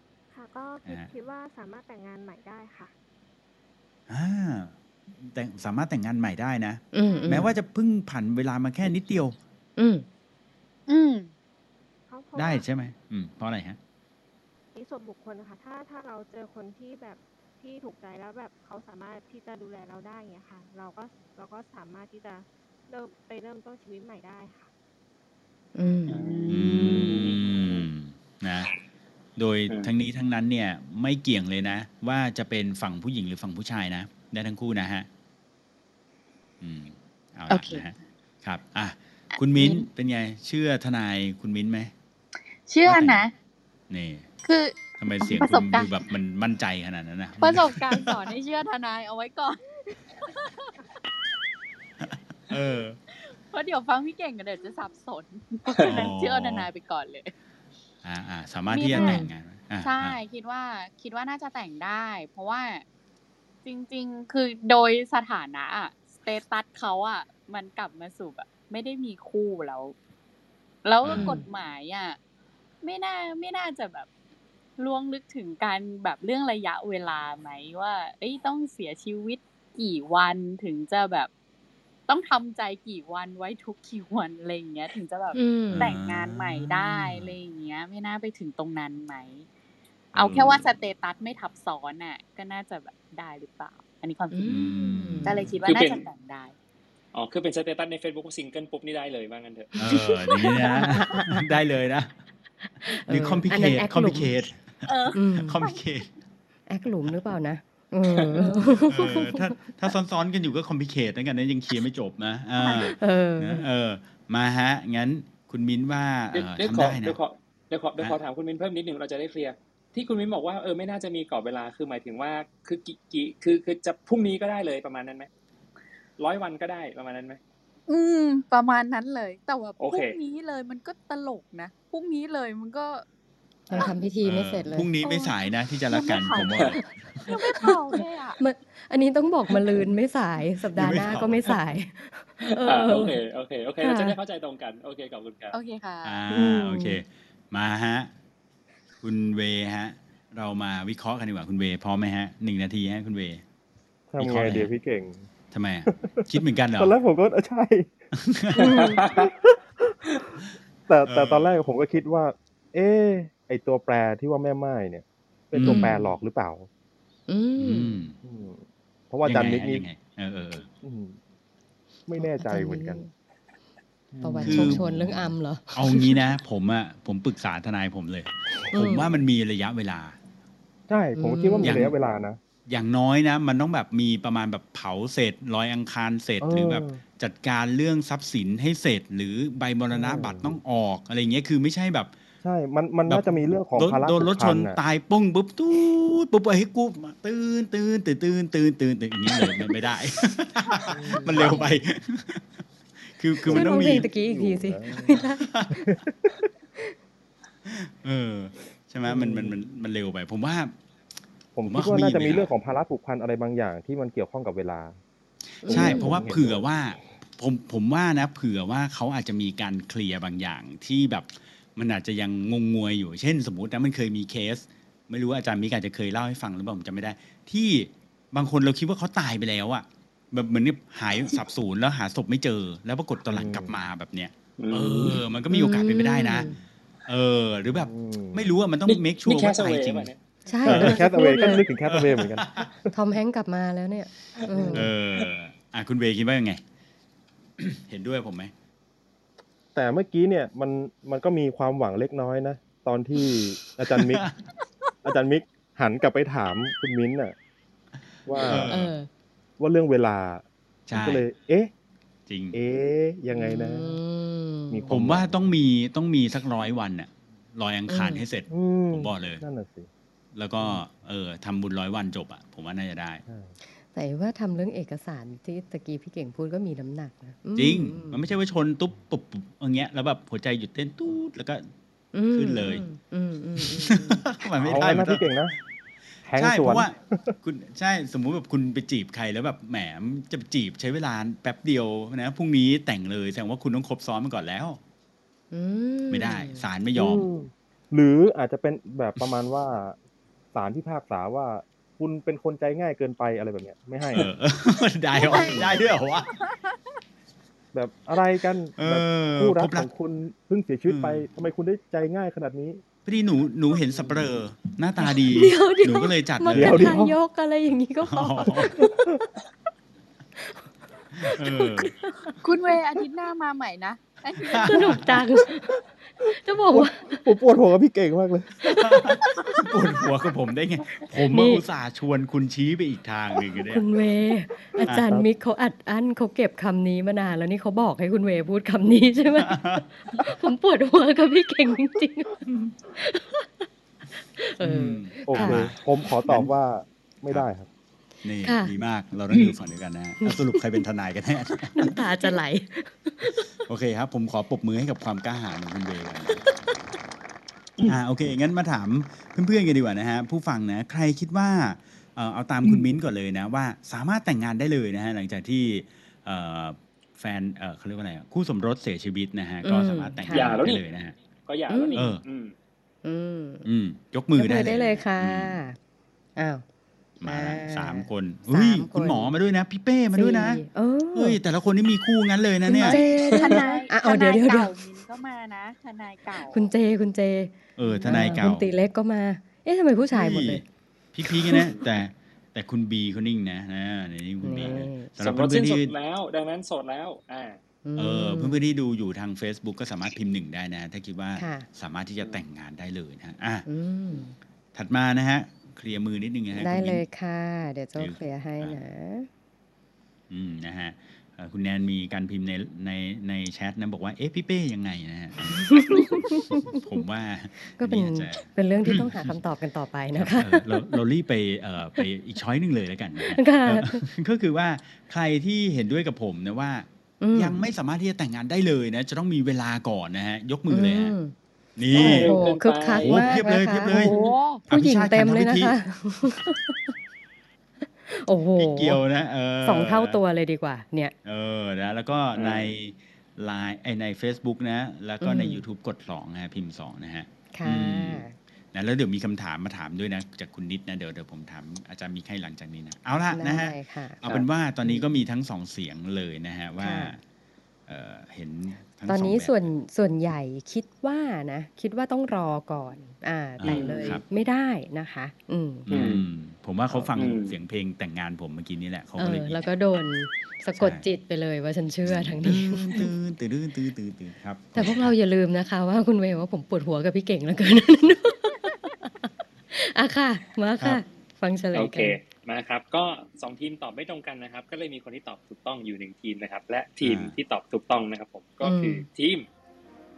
ค่ะ ก็คิด อ่า คิดว่าสามารถแต่งงานใหม่ได้ค่ะ อ่าแต่งสามารถแต่งงานใหม่ได้นะ อืมอื แม้ว่าจะเพิ่งผ่านเวลามาแค่นิดเดียว อืม อืม เพราะเพราะ ได้ ว่า ใช่ไหมอืมเพราะอะไรฮะ ในส่วนบุคคลนะคะ ถ้าถ้าเราเจอคนที่แบบที่ถูกใจแล้วแบบเขาสามารถที่จะดูแลเราได้อย่างเงี้ยค่ะ เราก็เราก็สามารถที่จะเริ่มไปเริ่มต้นชีวิตใหม่ได้ค่ะ อืม อืมนะโดย อืม ทั้งนี้ทั้งนั้นเนี่ยไม่เกี่ยงเลยนะ ว่าจะเป็นฝั่งผู้หญิงหรือฝั่งผู้ชายนะ ได้ทั้งคู่นะฮะอืมเอา โอ ละ เค นะฮะครับอ่ะคุณมิ้นเป็นไง เชื่อทนายคุณมิ้นไหม เชื่อนะ นี่ คือ ทำไมเสียง ประส คุ บ ณ การณ์ ดูแบบมันมั่นใจขนาดนั้นนะ ประสบการณ์สอนให้เชื่อทนายเอาไว้ก่อน เออ เพราะเดี๋ยวฟังพี่เก่งกันเดี๋ยวจะสับสนเพราะ อ๋อ ฉะนั้นเชื่อทนายไปก่อนเลย อ่าอ่าสามารถที่จะแต่งงานไหมอ่ะ ใช่ อ่ะ คิดว่าคิดว่าน่าจะแต่งได้ เพราะว่าจริง ๆ คือโดยสถานะอะสเตตัสเขาอะมันกลับมาสู่แบบไม่ได้มีคู่แล้ว แล้ว อืม กฎหมายอะไม่น่าไม่น่าจะแบบล่วงลึกถึงการแบบเรื่องระยะเวลาไหมว่า เอ้ยต้องเสียชีวิตกี่วันถึงจะแบบ ต้องทำใจกี่วันไว้ทุกกี่วันอะไรอย่างเงี้ย ถึงจะแบบ อืม แต่งงานใหม่ได้อะไรอย่างเงี้ย ไม่น่าไปถึงตรงนั้นไหม เอาแค่ว่าสเตตัสไม่ทับซ้อนน่ะ ก็น่าจะแบบได้หรือเปล่า อันนี้ความคิด อืม ก็เลยคิดว่า คือ น่า เป็น จะแต่งได้ อ๋อคือเป็นสเตตัสใน Facebook ซิงเกิลปุ๊บนี่ได้เลยว่างั้นเถอะ เอออย่างนี้ นะ ได้เลยนะหรือคอมพิ อัน เค นั้น ท act คอม หลุ พิ ม เคท เออ อืม คอมพิเคท แอคหลุมหรือเปล่านะเออ เออถ้าถ้าซ้อนๆกันอยู่ก็คอมพิเคทนะกันนะยังเคลียร์ไม่จบนะอ่า เออ นะเออ มาฮะ งั้นคุณมิ้นว่าเอ่อ เดี๋ยว ทำ ขอ ได้นะ เดี๋ยวขอเดี๋ยวขอเดี๋ยวขอ ฮะ ถามคุณมิ้นเพิ่มนิดหนึ่งเราจะได้เคลียร์ที่คุณมิ้นบอกว่าเออไม่น่าจะมีกรอบเวลาคือหมายถึงว่าคือกี่กี่คือคือจะพรุ่งนี้ก็ได้เลยประมาณนั้นไหมร้อยวันก็ได้ประมาณนั้นไหม อืม ประมาณนั้นเลย แต่ว่าพ โอเค รุ่งนี้เลยมันก็ตลกนะพรุ่งนี้เลยมันก็ ยังทำพิธีไม่เสร็จเลย พรุ่งนี้ไม่สายนะที่จะรักกันผมบอก ยังไม่เป่าเลยอ่ะ มันอันนี้ต้องบอกมาลืนไม่สายสัปดาห์หน้าก็ไม่สาย เออ อ่าโอเคโอเคโอเคเราจะ ค่ะ ได้เข้าใจตรงกันโอเคขอบคุณครับ โอเคค่ะ อ่า อืม โอเค มาฮะ คุณเวฮะ เรามาวิเคราะห์กันดีกว่าคุณเวพร้อมไหมฮะหนึ่งนาทีฮะคุณเว ทำไงเดี๋ยวพี่เก่ง ทำไมอะคิดเหมือนกันเหรอ ตอนแรกผมก็เอ อใช่ แต่แต่ เออ ตอนแรกผมก็คิดว่า เออไอตัวแปรที่ว่าแม่ไม้เนี่ย เป็นตัว อืม แปรหลอกหรือเปล่า อื อื ม ม อืม เพราะว่าอาจารย์มิกนี่ ยังไงฮะยังไงเออเออเออ อืม ไม่แน่ใจเหมือนกัน ประวัติ คือ โชคชนเรื่องอัมเหรอ เอางี้นะ ผมอะผมปรึกษาทนายผมเลย อืม ผมว่ามันมีระยะเวลา ใช่ ผมก็คิดว่ามี อืม ระยะเวลานะ อย่างน้อยนะ มันต้องแบบมีประมาณแบบเผาเสร็จลอยอังคารเสร็จ เออ หรือแบบจัดการเรื่องทรัพย์สินให้เสร็จ หรือใบมรณะ เออ บัตรต้องออกอะไรเงี้ยคือไม่ใช่แบบ ใช่ มันมัน แบบ น่าจะมีเรื่องของ โดน ภาระ โดนรถชน ผูกพัอะ ตายปุ้งปุ๊บตูดปุ๊บไอ้ยกูมาตื่นตื่นตื่นตื่นตื่นตื่นตื่นอย่างนี้เลยมันไม่ได้ มันเร็วไป คือคือมัน ช่วย ต้อง ร้อง มี เพลงตะกี้อีกทีสิ อยู่นะ เออ ใช่ไหมมันมันมันมันเร็วไป ผมว่า ผม ผม คิ ว่า ดว่าน่าจะ เขามี มีเรื่อง เวลา ของภาระผูกพันอะไรบางอย่างที่มันเกี่ยวข้องกับเวลา ใช่ อืม เพราะว่า ผมเห็นด้วย เผื่อว่าผมผมว่านะ เผื่อว่าเขาอาจจะมีการเคลียร์บางอย่างที่แบบ มันอาจจะยังงงงวยอยู่ เช่น สมมตินะมันเคยมีเคส ไม่รู้ว่าอาจารย์มิกอาจจะเคยเล่าให้ฟังหรือเปล่าผมจำไม่ได้ ที่บางคนเราคิดว่าเขาตายไปแล้วอะแบบเหมือนเนี่ยหายสับสูญแล้วหาศพไม่เจอ แล้วปรากฏตอนหลังกลับมาแบบเนี้ยเออ มันก็มีโอกาสเป็นไปได้นะ เออ หรือแบบ อืม ไม่รู้อะมันต้อง นี่ เมคชัว นี่ ร์ว่าตาย Castaway จริง ป่ะเนี่ย ใช่ เออแค กำลั ส ง เว จะย์ก็นึพูดเลย กถึงแคสเวย์เหมือนกัน ทอมแฮงค์กลับมาแล้วเนี่ยเออ เอออ่ะคุณเวย์คิดว่ายังไง เห็นด้วยผมไหม แต่เมื่อกี้เนี่ยมันมันก็มีความหวังเล็กน้อยนะ ตอน ที่อาจารย์มิก อาจารย์มิกหันกลับไปถามคุณมิ้นท์น่ะว่า เออ เออ ว่าเรื่องเวลา ใช่ ก็เลย เอ๊ะ จริง เอ๊ะยังไงนะ อืม มีค ผ หง มว่าต้องมีต้องมีสักร้อยวันอะลอยอังคาร อืม ให้เสร็จ อืม ผมบอกเลย นั่นน่ะสิ แล้วก็เออทำบุญร้อยวันจบอะผมว่าน่าจะได้ ใช่ แต่ว่าทำเรื่องเอกสารที่ตะกี้พี่เก่งพูดก็มีน้ำหนักนะอืม จริง มันไม่ใช่ว่าชนตุ๊บปุบปุบอย่างเงี้ยแล้วแบบหัวใจหยุดเต้นตูดแล้วก็ อืม ขึ้นเลย อืมอืมอืมอืม มัน ไม่ เอา ได้ ไว้ มันนะก็ พี่เก่งนะแทง ใช่ ส เพ วน ราะว่าคุณใช่สมมุติแบบคุณไปจีบใครแล้วแบบแหมจะไปจีบใช้เวลาแป๊บเดียวนะพรุ่งนี้แต่งเลยแสดงว่าคุณต้องครบซ้อนมาก่อนแล้ว อื ไม่ได้ศาลไม่ยอม หรืออาจจะเป็นแบบประมาณว่าสารพิพากษาว่าคุณเป็นคนใจง่ายเกินไปอะไรแบบเนี้ย ไม่ให้ เออ ได้เหรอได้ด้วยเหรอวะ แบบอะไรกัน เออ แบบคู่รั พ ก บ ข รัก องคุณเพิ่งเสียชีวิตไป อืม ทำไมคุณได้ใจง่ายขนาดนี้ พอดีหนูหนูเห็นสับเปลอหน้าตาดี เดี๋ยวเดี๋ยว หนูก็เลยจัด มัน เลย ดี๋ เป็ ว น เดี๋ยว ทายกอะไรอย่างนี้ก็พ อ๋ อ อเออ คุณเวย์อาทิตย์หน้ามาใหม่นะอาทิตย์หน้า สนุก จัง จะบอกว่า ผมปวดหัวกับพี่เก่งมากเลย ปวดหัวกับผมได้ไง ผมมา นี่ อุตส่าห์ชวนคุณชี้ไปอีกทางหนึ่งอะเนี่ย คุณเว อาจารย์มิกเขาอัดอั้นเขาเก็บคำนี้มานานแล้วนี่เขาบอกให้คุณเวพูดคำนี้ใช่ไหม ผมปวดหัวกับพี่เก่งจริงๆเออ ม โอเค ค่ะ ผมขอตอบว่าไม่ได้ครับ นี่ ค่ะ ดีมาก เราต้องอยู่ฝั่งเดียวกันนะฮะแล้วสรุปใครเป็นทนายกันแน่ น้ำตาจะไหล โอเคครับ ผมขอปรบมือให้กับความกล้าหาญของคุณเบย์ก่อนนะ อ่าโอเค งั้นมาถามเพื่อนๆกันดีกว่านะฮะ ผู้ฟังนะใครคิดว่าเอ่อเอาตามคุณมิ้นท์ก่อนเลยนะว่า สามารถแต่งงานได้เลยนะฮะหลังจากที่เอ่อแฟนเอ่อเขาเรียกว่าอะไรอะคู่สมรสเสียชีวิตนะฮะก็ อืม สามารถแต่องงา ย่านแล้ว ได้ นี่ เลยนะฮะ ก็อย่าแล้วนี่ เอออื ม อืม อืมยกมือย ก ได้ มือ เลย ได้เลยค่ะ อืม อ้าว มาละ อ่า สามคนอุ้ย สามคน คุณหมอมาด้วยนะ พี่เป้มาด้วยนะ สี่เอ เฮ้ อย แต่ละคนนี่มีคู่งั้นเลยนะเนี่ย เจด้วย ท นะ นาย อ่ะ ท เอาเดี๋ย นา วย เดี๋ยวเดี๋เก่ายว มินก็มานะทนายเก่า คุณเจคุณเจ เออทนายเก่า คุณตีเล็กก็มา เอ๊ะทำไมผู้ชายหมดเลย ฮ้พี่ๆกันนะแต่แต่คุณบีเขานิ่งนะนะในนี้คุณบีนะสสำหรับ มรส เพื่อ สิ้ น น ๆ สุด ที่ แล้วดังนั้นโสดแล้ว อ่า เออเพื่อนๆที่ดูอยู่ทาง Facebook ก็สามารถพิมพ์หนึ่งได้นะ ถ้าคิดว่า ค่ะ สามารถที่จะแต่งงานได้เลยนะอ่ะ อืม ถัดมานะฮะ เคลียร์มือนิดนึงนะฮะ ได้ คุณ เล มิ้น ยค่ะ เดี๋ยวเจ้า หรือ เคลียร์ให้ อ่ะ นะ อืมนะฮะเอ่อคุณแนนมีการพิมพ์ในในในแชทนะบอกว่า เอ๊ะพี่เป้ยังไงนะฮะ ผมว่า ก็เป็น อัอาจจะ เป็นเรื่องที่ต้องหาคำตอบกันต่อไปนะคะ เออเราเรารีบไปเอ่อไปอีกช้อยหนึ่งเลยแล้วกันนะฮะ ค่ะ เออ ก็คือว่าใครที่เห็นด้วยกับผมนะว่า อืม ยังไม่สามารถที่จะแต่งงานได้เลยนะ จะต้องมีเวลาก่อนนะฮะ ยกมือเลยฮะ ม นี่ โอ้โหคึกคักมาก โอ้โหเพียบเลย นะ เพียบ คะ เลย โอ้โหผู้หญิงเต็มเลยนะคะ โอ้โห พี่เกียวนะเออ สองเท่าตัวเลยดีกว่า เนี่ย เออนะแล้วก็ในไลน์ไอใน Facebook นะ แล้วก็ใน อืม YouTube กด2นะฮะพิมพ์ 2 นะฮะ ค่ะ อืมนะแล้วเดี๋ยวมีคำถามมาถามด้วยนะ จากคุณนิดนะเดี๋ยวเดี๋ยวผมถามอาจารย์มีใครหลังจากนี้นะ เอาละนะฮะ ได้ค่ะ เอาเป็นว่าตอนนี้ก็มีทั้งสองเสียงเลยนะฮะ ว่า ค่ะ เอ่อเห็นทั้ง ตอนนี้ สองแบบ ส่วนส่วนใหญ่คิดว่านะ คิดว่าต้องรอก่อน อ่าแต่งเลย ครับ ไม่ได้นะคะ อืม อืมผมว่าเขาฟัง อืม เสียงเพลงแต่งงานผมเมื่อกี้นี้แหละเขา เอ ก็เลย อ มี แล้วก็โดนสะกด ใช่ จิตไปเลยว่าฉันเชื่อทางนี้ ตื้อตื้อตื้อตื้อตื้อตื้อครับ แต่พวกเราอย่าลืมนะคะ ว่าคุณเวย์ว่าผมปวดหัวกับพี่เก่งเหลือเกิน อะค่ะ มาค่ะ ฟังเฉล โอย เค กัน มาครับ ก็สองทีมตอบไม่ตรงกันนะครับ ก็เลยมีคนที่ตอบถูกต้องอยู่หนึ่งทีมนะครับ และทีมที่ตอบถูกต้องนะครับ ผมก็คือทีม